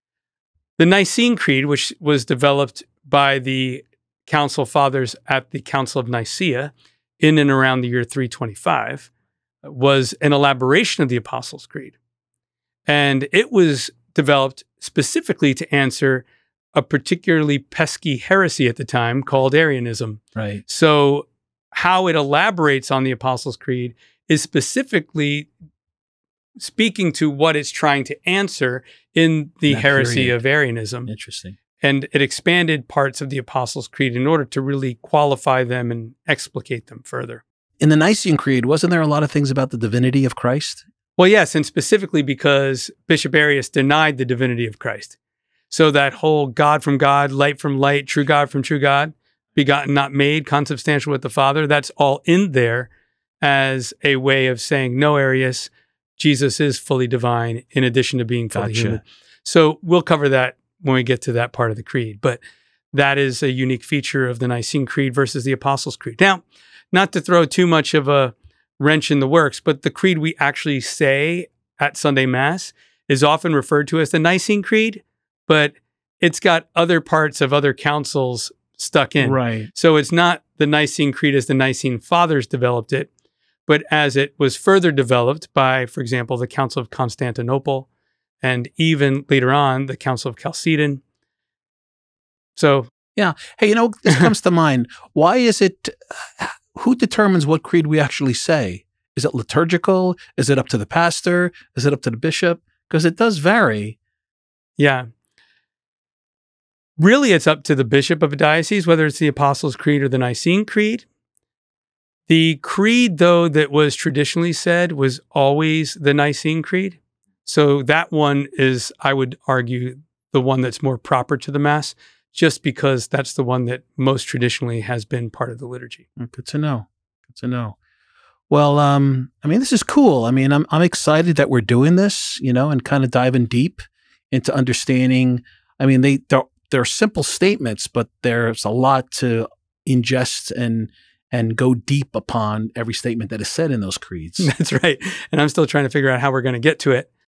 The Nicene Creed, which was developed by the Council Fathers at the Council of Nicaea in and around the year 325, was an elaboration of the Apostles' Creed. And it was developed specifically to answer a particularly pesky heresy at the time called Arianism. Right. So, how it elaborates on the Apostles' Creed is specifically speaking to what it's trying to answer in the That heresy period. of Arianism. Interesting. And it expanded parts of the Apostles' Creed in order to really qualify them and explicate them further. In the Nicene Creed, wasn't there a lot of things about the divinity of Christ? Well, yes, and specifically because Bishop Arius denied the divinity of Christ. So that whole God from God, light from light, true God from true God, begotten, not made, consubstantial with the Father, that's all in there as a way of saying, no, Arius, Jesus is fully divine in addition to being fully Gotcha. human. So we'll cover that when we get to that part of the creed. But that is a unique feature of the Nicene Creed versus the Apostles' Creed. Now, not to throw too much of a wrench in the works, but the creed we actually say at Sunday Mass is often referred to as the Nicene Creed, but it's got other parts of other councils stuck in. Right. So it's not the Nicene Creed as the Nicene Fathers developed it, but as it was further developed by, for example, the Council of Constantinople and even later on, the Council of Chalcedon. So yeah. Hey, you know, this comes to mind. Why is it, who determines what creed we actually say? Is it liturgical? Is it up to the pastor? Is it up to the bishop? Because it does vary. Yeah. Really, it's up to the bishop of a diocese, whether it's the Apostles' Creed or the Nicene Creed. The creed, though, that was traditionally said was always the Nicene Creed. So that one is, I would argue, the one that's more proper to the Mass, just because that's the one that most traditionally has been part of the liturgy. Mm, Good to know. Good to know. Well, um, I mean, this is cool. I mean, I'm I'm excited that we're doing this, you know, and kind of diving deep into understanding. I mean, they they're, they're simple statements, but there's a lot to ingest and and go deep upon every statement that is said in those creeds. That's right. And I'm still trying to figure out how we're going to get to it.